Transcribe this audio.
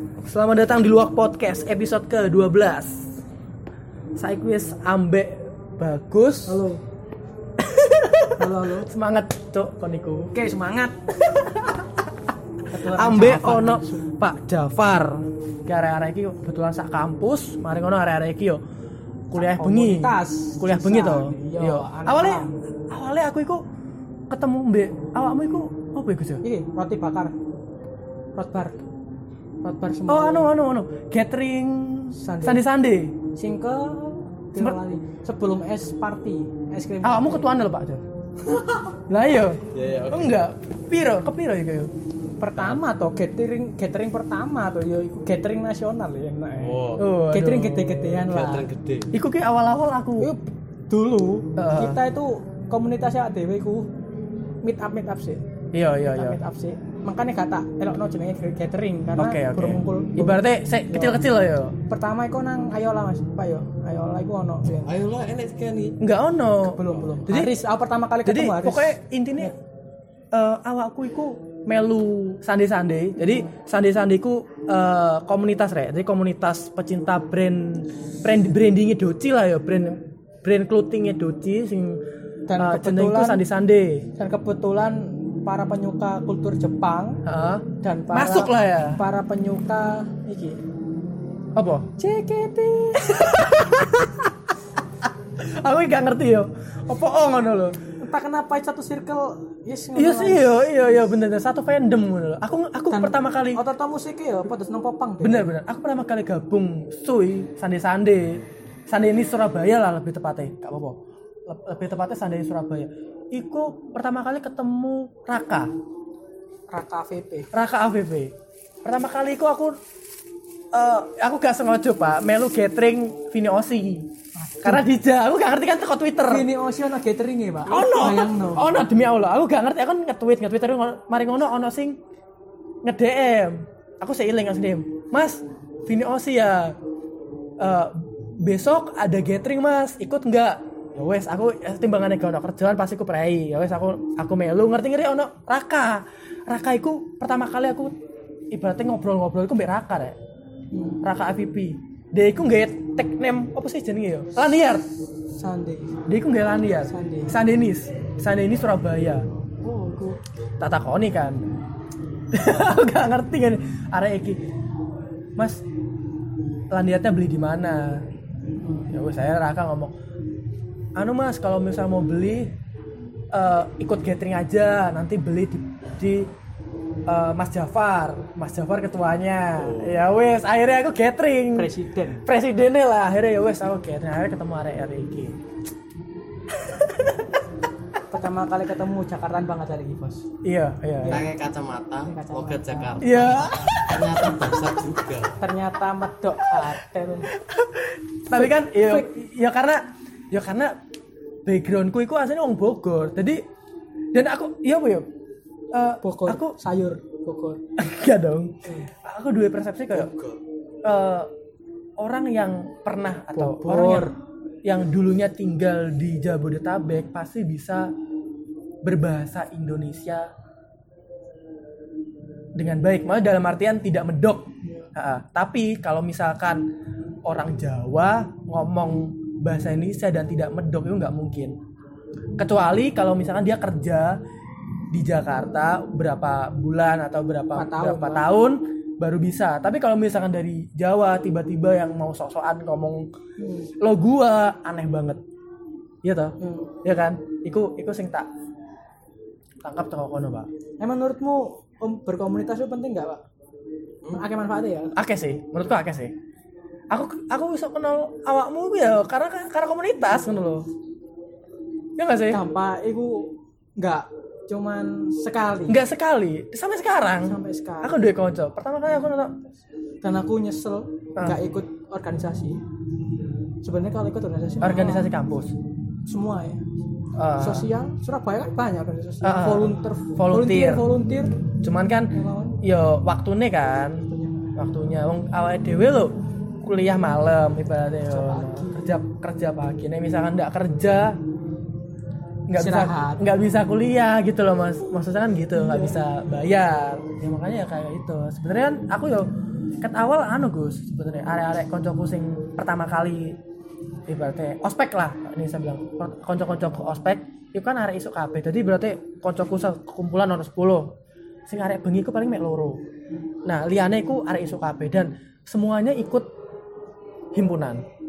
Selamat datang di Luak Podcast episode ke-12 Saya kuis ambek bagus halo. halo halo. Semangat cok koniku Oke semangat. Ketularan Ambek Jafar. ono Pak Jafar Ki area-area ini kebetulan sak kampus Mari ono area-area ini yo Kuliah Sak bengi komunitas. Kuliah bengi Sisan, toh iya, Yo anak-anak. Awalnya Awalnya aku iku ketemu mbek awakmu iku apa iku Cok? Iki roti bakar. Rotbar. Rotbar semua. Oh anu anu anu gathering Sandi. Sandi Sandi Sing ke Sempet- Tirolali. sebelum es party, es krim. Awakmu ketuaan lho Pak Jafar Lah iya Ya, ya, oke. Enggak Piro kepiro iku yo pertama toh catering catering pertama toh yo iku catering nasional ya enak. ya. Wow. Oh, Catering aduh. gede-gedean lah. Gathering gede. Iku ki awal-awal Itu aku. Iya, dulu Heeh. kita itu komunitasnya ADW ku meet up meet up sih. Iya iya iya. meet up sih. Makanya gak tak elokno jenenge catering karena Oke oke. bermumpul. Ibaratnya sik Iya. kecil-kecil loh yo. pertama iku nang ayolah Mas, Pak yo. Ayolah iku ono. biyen. Ayo lah enak sekali. Enggak ono. Belum belum. Jadi- Haris, aku pertama kali Jadi ketemu Haris. pokoknya intinya eh, awakku iku melu sande-sande. Jadi sande-sande iku eh, komunitas rek. Jadi komunitas pecinta brand brand brandingnya Doci lah yo, brand brand clothingnya Doci sing Dan eh, jeneng iku kebetulan- sande-sande. dan kebetulan para penyuka kultur Jepang Heeh. dan para Masuk lah ya. para penyuka iki Apa? JKT Aku gak ngerti yo. Apa oh ngono lho. entah kenapa satu circle yes Iya sih, iya, iya, iya, bener, bener. satu fandom gitu loh. Aku, aku pertama kali, otot musiknya ya pada seneng popang deh. bener, bener. Aku pertama kali gabung Sui, Sande Sande, Sande ini Surabaya lah lebih tepatnya, gak apa-apa. Le- Lebih tepatnya Sande ini Surabaya. Iku pertama kali ketemu Raka, Raka VP Raka AVP. Pertama kali iku aku, eh, aku gak sengaja pak, melu gathering Vini Osi. Karena dija, aku gak ngerti kan teko Twitter. ini Ocean gathering ya pak ono Bayangno. ono demi Allah aku gak ngerti aku kan nge-tweet nge-tweet terus ngono- mari ngono ono sing nge-DM aku seiling langsung DM mas Vini Osi ya Eh, besok ada gathering mas ikut enggak ya wes aku eh, timbangannya gak ono kerjaan pasti aku prei ya wes aku aku melu ngerti ngerti ono Raka Raka iku pertama kali aku ibaratnya ngobrol-ngobrol aku mbak Raka rek Raka APP dia iku nggak tag name apa sih jenenge ya lanier Sande dia iku nggak ya? laniar Sandi. Sandenis Sandenis Surabaya oh aku tak takoni kan aku gak ngerti kan arek iki mas laniarnya beli di mana ya wes, saya raka ngomong anu mas kalau misal mau beli eh, ikut gathering aja nanti beli di, di, eh, Mas Jafar, Mas Jafar ketuanya. Ya wes, akhirnya aku gathering presiden presidennya lah akhirnya ya wes aku gathering akhirnya ketemu arek arek iki. pertama kali ketemu Jakarta banget hari ini bos Iya, iya. iya. Pakai kacamata, kacamata. logat Jakarta. Iya. Ternyata bangsat juga. ternyata medok ada Tapi kan ya, ya karena ya karena backgroundku itu aslinya orang Bogor. Jadi dan aku iya apa ya? Eh, Bogor Aku sayur Bogor enggak dong. Aku dua persepsi kayak eh, orang yang pernah atau Bogor. orang yang yang dulunya tinggal di Jabodetabek pasti bisa berbahasa Indonesia dengan baik. Malah dalam artian tidak medok. Ha-ha. tapi kalau misalkan orang Jawa ngomong bahasa Indonesia dan tidak medok itu nggak mungkin. Kecuali kalau misalkan dia kerja di Jakarta berapa bulan atau berapa Empat tahun, berapa Bang. tahun baru bisa. Tapi kalau misalkan dari Jawa tiba-tiba yang mau sok-sokan ngomong lo gua aneh banget. Iya toh? Hmm. Iya kan? Iku iku sing tak tangkap toko kono, Pak. emang menurutmu um, berkomunitas itu penting nggak pak? Hmm? Ada manfaatnya ya? akeh sih menurutku akeh sih aku aku bisa kenal awakmu ya karena karena komunitas ngono loh ya nggak sih Dampak itu nggak cuman sekali nggak sekali sampai sekarang sampai sekarang. aku dua konco pertama kali aku nonton dan aku nyesel Ah. nggak ikut organisasi sebenarnya kalau ikut organisasi organisasi kampus semua ya Eh, sosial Surabaya kan banyak organisasi sosial Ah. volunteer Volunteer. volunteer cuman kan relawan yo waktunya kan tentunya. waktunya wong awake dhewe lo kuliah malam ibaratnya yo. kerja kerja pagi nih misalkan ndak kerja nggak bisa Istirahat. Iya. nggak bisa kuliah gitu loh mas maksudnya kan gitu nggak bisa bayar ya makanya ya kayak itu sebenarnya kan aku yo ket awal anu gus sebenarnya arek-arek koncoku sing pertama kali ibaratnya ospek lah ini saya bilang konco-koncoku ospek itu kan arek isuk kabeh jadi berarti koncoku sekumpulan ono 10 sing arek bengi ku paling mek loro nah liane ku arek isuk kabeh dan semuanya ikut himpunan